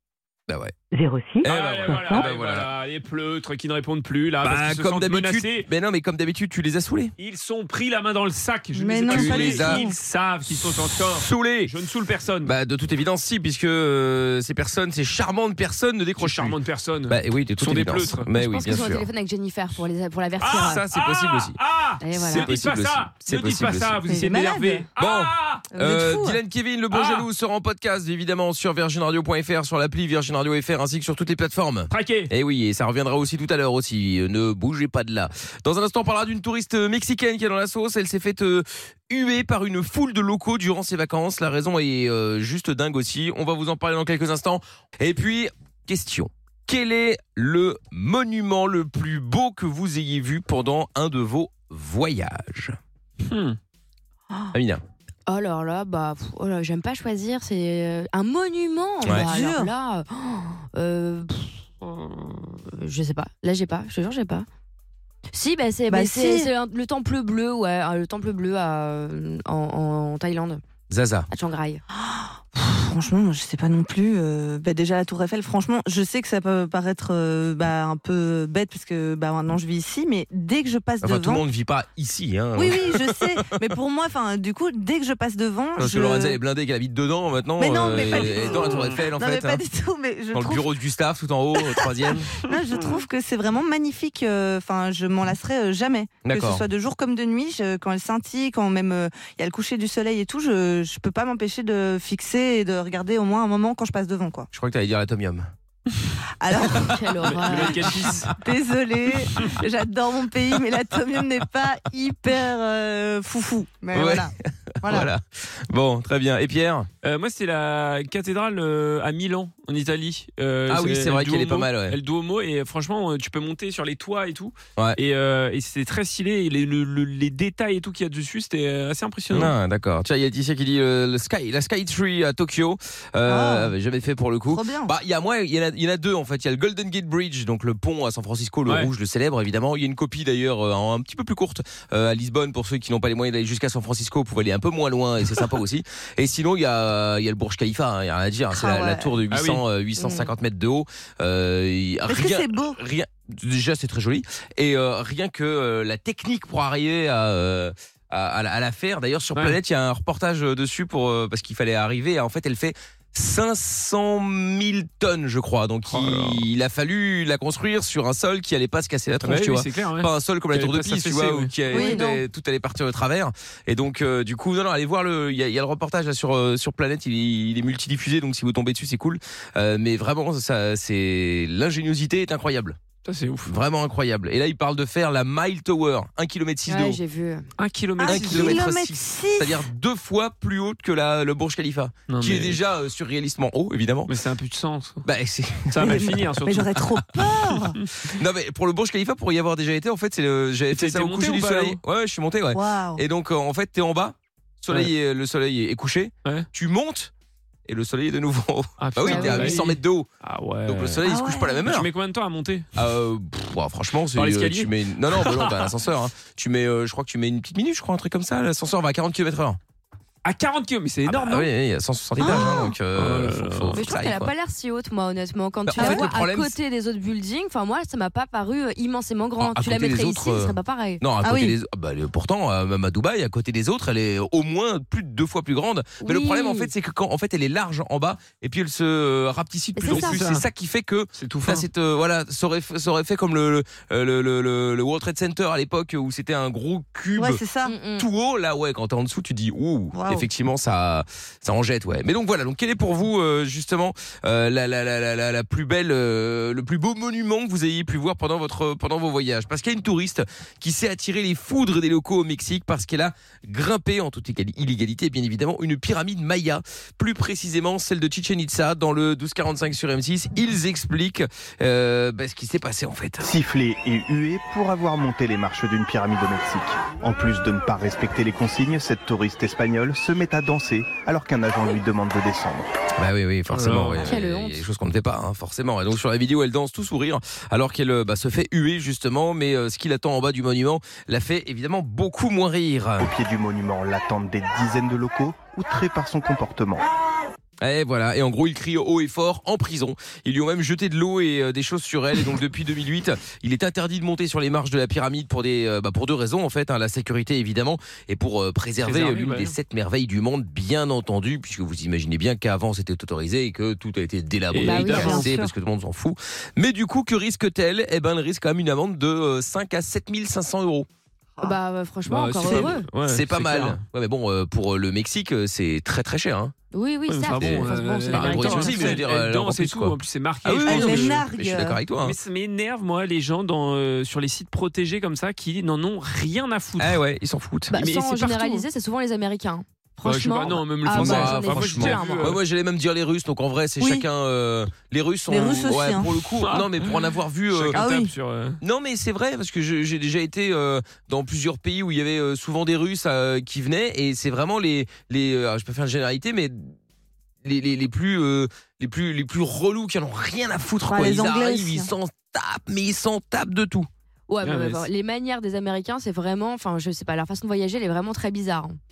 Bah ouais. 06 Eh ben voilà, Ah, ben ben voilà. voilà. les pleutres qui ne répondent plus là. Bah, parce qu'ils se comme sentent menacés. d'habitude. Mais non, mais comme d'habitude, tu les as saoulés. Ils sont pris la main dans le sac. Je ne Mais les ai pas non, saoulés. pas du tout. Ils savent qu'ils sont en tort. Saoulés. Je ne saoule personne. Bah de toute évidence si puisque euh, ces personnes, ces charmantes personnes ne décrochent charmantes personnes. Bah oui, de toute sont des évidence. pleutres. Mais Je Eh oui, pense bien qu'ils sont au sûr. téléphone avec Jennifer pour, les, pour l'avertir. Ah, ça c'est possible aussi. Ah Et voilà. C'est Ne dites pas possible ça. aussi. C'est Ne dites possible pas ça. aussi. Vous essayez de Mais m'énerver. Bon, Ah Vous êtes euh, fous, hein. Dylan Kevin, le bon Ah jaloux sera en podcast évidemment sur virginradio.fr, sur l'appli Virgin Radio FR ainsi que sur toutes les plateformes. Traqué. Et oui, et ça reviendra aussi tout à l'heure aussi. Euh, Ne bougez pas de là. Dans un instant, on parlera d'une touriste euh, mexicaine qui est dans la sauce. Elle s'est faite euh, huer par une foule de locaux durant ses vacances. La raison est euh, juste dingue aussi. On va vous en parler dans quelques instants. Et puis, question. Quel est le monument le plus beau que vous ayez vu pendant un de vos voyages Hmm. Ah. Amina. Oh là là, bah, pff, oh là, j'aime pas choisir. C'est euh, un monument. Ouais. Bah, Dur. alors là, oh, euh, pff, euh, je sais pas. Là, j'ai pas. Je te jure, j'ai pas. Si, bah, c'est Bah, bah, c'est- si. c'est un- le temple bleu, ouais, euh, le temple bleu à, euh, en, en Thaïlande, Zaza. à Chiang Rai. Franchement, moi, je sais pas non plus. euh, bah, déjà la Tour Eiffel, franchement, je sais que ça peut paraître euh, bah, un peu bête parce que bah, maintenant je vis ici, mais dès que je passe Enfin, devant, tout le monde ne vit pas ici. Hein. oui oui, je sais. mais pour moi, enfin, du coup, dès que je passe devant, Parce je... que Lorenza est blindée qu'elle habite dedans maintenant. Mais non, mais euh, pas elle du est tout. dans la Tour Eiffel en non fait. mais pas hein. du tout, mais je dans trouve le bureau de Gustave tout en haut, au troisième. Non, je trouve que c'est vraiment magnifique. euh, Enfin, je m'en lasserai euh, jamais. Que D'accord. ce soit de jour comme de nuit, je- quand elle scintille, quand même euh, il y a le coucher du soleil et tout, je je peux pas m'empêcher de fixer m'écouter et de regarder au moins un moment quand je passe devant, quoi. Je crois que t'allais dire l'atomium. Alors, Quelle horreur. désolé, j'adore mon pays, mais l'atomium n'est pas hyper euh, foufou. Mais Ouais. voilà. Voilà. Bon, très bien. Et Pierre Euh, moi, c'était la cathédrale euh, à Milan, en Italie. Euh, Ah oui, c'est vrai El qu'elle est Duomo. pas mal, ouais. El Duomo, et euh, franchement, euh, tu peux monter sur les toits et tout. Ouais. Et, euh, et c'était très stylé. Et les, le- le- les détails et tout qu'il y a dessus, c'était euh, assez impressionnant. Ah, d'accord. Tiens, il y a Laetitia qui dit euh, le Sky, la Sky Tree à Tokyo. Euh, Jamais fait pour le coup. Ah. Trop bien. Bah, il y a moi, il y, en a- il y en a deux en fait. Il y a le Golden Gate Bridge, donc le pont à San Francisco, le Ouais. rouge, le célèbre évidemment. Il y a une copie d'ailleurs euh, en- un petit peu plus courte euh, à Lisbonne pour ceux qui n'ont pas les moyens d'aller jusqu'à San Francisco. Vous pouvez aller un peu moins loin et c'est sympa aussi. Et sinon, il y a, euh, il y a le Burj Khalifa. hein, Il y a rien à dire. C'est Ah la, la ouais. tour de Ah oui. 800, euh, 850 mètres de haut. Euh, il- Est-ce que rien- c'est beau rien déjà c'est très joli et euh, rien que euh, la technique pour arriver à euh, à, à la- à la faire d'ailleurs sur planète il y a un reportage euh, dessus pour euh, parce qu'il fallait arriver en fait elle fait 500 000 tonnes je crois donc Oh il, il a fallu la construire sur un sol qui allait pas se casser la tronche bah tu oui, vois c'est clair, ouais. pas un sol comme la Qui tour allait de pas Pise tu s'affaisser, vois où oui. qui a- Oui, tout, non. allait, tout allait partir de travers et donc euh, du coup non non allez voir le il y, a- il y a le reportage là, sur euh, sur planète il, est- il est multidiffusé donc si vous tombez dessus c'est cool Euh, mais vraiment ça c'est l'ingéniosité est incroyable Ça, c'est ouf. Vraiment incroyable. Et là, il parle de faire la Mile Tower, 1,6 km de haut. j'ai vu. Un kilomètre. Un six de- kilomètre six. C'est-à-dire deux fois plus haute que la, le Burj Khalifa, Non, qui mais- est déjà euh, surréalistement haut, évidemment. Mais c'est un peu de sens. Bah, c'est... Ça va mal finir, surtout. Mais j'aurais trop peur. non, mais pour le Burj Khalifa, pour y avoir déjà été, en fait, c'est le... j'avais fait T'as ça été au coucher monté du ou pas, soleil. Ouais, je suis monté, ouais. Waouh. Et donc, euh, en fait, t'es en bas, soleil Ouais. est- le soleil est couché, tu montes, et le soleil est de nouveau en haut. bah oui, Ah, putain, t'es à oui. 800 mètres de haut. Ah ouais. Donc le soleil, il se couche pas à la même heure. Tu mets combien de temps à monter Euh, pff, ouais, franchement, c'est Par euh, l'escalier tu mets non non, bah non t'as un ascenseur. hein. Tu mets, euh, je crois que tu mets une petite minute, je crois un truc comme ça. L'ascenseur va à 40 km/h. À 40 km, mais c'est énorme. oui, Ah bah oui, il y a 160 étages, Ah. hein, donc euh, faut- faut- faut Mais je que ça trouve qu'elle aille, a quoi. pas l'air si haute, moi, honnêtement. Quand Bah, tu en la fait, vois le problème, Ah, à côté des autres buildings, enfin, moi, ça m'a pas paru euh, immensément grand. À tu la côté des mettrais autres, ici, ce euh, serait pas pareil. Non, à côté des- ah, bah, le- pourtant, euh, même à Dubaï, à côté des autres, elle est au moins plus de deux fois plus grande. Mais le Oui. problème, en fait, c'est que quand, en fait, elle est large en bas, et puis elle se euh, rapetissit de Mais plus en c'est plus. ça. C'est ça qui fait que ça, c'est, euh, voilà, ça aurait, f- ça aurait fait comme le le, le, le- le- le World Trade Center à l'époque où c'était un gros cube. Ouais, c'est ça. Mm, Tout haut, là, ouais, quand t'es en dessous, tu dis, ouh, Mm. Waouh. effectivement, ça, ça en jette, ouais. Mais donc voilà, donc quelle est pour vous, euh, justement, euh, la, la, la, la- la, la plus belle, euh, le plus beau monument que vous ayez pu voir pendant, votre, pendant vos voyages Parce qu'il y a une touriste qui s'est attirée les foudres des locaux au Mexique parce qu'elle a grimpé, en toute égali- illégalité, bien évidemment, une pyramide Maya, plus précisément celle de Chichen Itza, dans le 1245 sur M6. Ils expliquent euh, bah, ce qui s'est passé, en fait. Sifflé et hué pour avoir monté les marches d'une pyramide au Mexique. En plus de ne pas respecter les consignes, cette touriste espagnole se met à danser alors qu'un agent lui demande de descendre. Bah oui, oui, forcément. Oh là oui, là. oui, Quelle il y a des choses qu'on ne fait pas, hein, forcément. Et donc sur la vidéo, elle danse tout sourire, alors qu'elle euh, bah, se fait huer justement. Mais euh, ce qui l'attend en bas du monument la fait évidemment beaucoup moins rire. Au pied du monument l'attendent des dizaines de locaux, outrés par son comportement. Et Eh, voilà. Et en gros, il crie haut et fort en prison. Ils lui ont même jeté de l'eau et euh, des choses sur elle. Et donc depuis 2008, il est interdit de monter sur les marches de la pyramide pour des, euh, bah, pour deux raisons en fait. hein. la sécurité évidemment et pour euh, préserver Préserver, l'une ouais. des sept merveilles du monde, bien entendu, puisque vous imaginez bien qu'avant c'était autorisé et que tout a été délabré, Et bah oui, bien cassé, sûr. parce que tout le monde s'en fout. Mais du coup, que risque-t-elle Eh ben, elle risque quand même une amende de euh, 5 à 7 500 euros. Bah, bah, franchement, Bah, encore c'est- heureux. ouais, c'est pas c'est mal. clair. Ouais, mais bon, euh, pour le Mexique, euh, c'est très très cher. Hein. Oui, oui, Ouais, mais certes. enfin, bon, Enfin, euh, bon, c'est bah, la pour vérité. les aussi, mais je veux dire, euh, Elle là, encore danse et plus, tout, quoi. en plus c'est marqué. Ah oui, je oui, pense non, que mais je- je- mais je suis d'accord avec toi, hein. Mais ça m'énerve, moi, les gens dans, euh, sur les sites protégés comme ça qui n'en ont rien à foutre. Ah ouais, ils s'en foutent. Bah, mais sans c'est hein. partout. hein. généraliser, c'est souvent les Américains. Ouais, je sais Franchement. pas, non, même le Ah, français. bah, j'en ai Enfin, vu. moi, j'ai déjà vu, euh, Ouais, moi j'allais même dire les Russes, donc en vrai c'est Oui. chacun. euh, les Russes sont. Les Russes aussi, ouais, hein. pour le coup, Ah. non mais pour en avoir vu. euh, Ah Chacun tape sur. euh, Non mais c'est vrai parce que je- j'ai déjà été euh, dans plusieurs pays où il y avait euh, souvent des Russes euh, qui venaient et c'est vraiment les les euh, alors, je peux faire une généralité mais les, les, les plus euh, les plus les plus relous qui en ont rien à foutre Ah, quoi. les ils Anglais arrivent aussi, ils hein. s'en tapent mais ils s'en tapent de tout. Ouais, bah, Ah, bah, mais bah, c'est- les manières des Américains, c'est vraiment. Enfin, je sais pas, leur façon de voyager, elle est vraiment très bizarre. hein.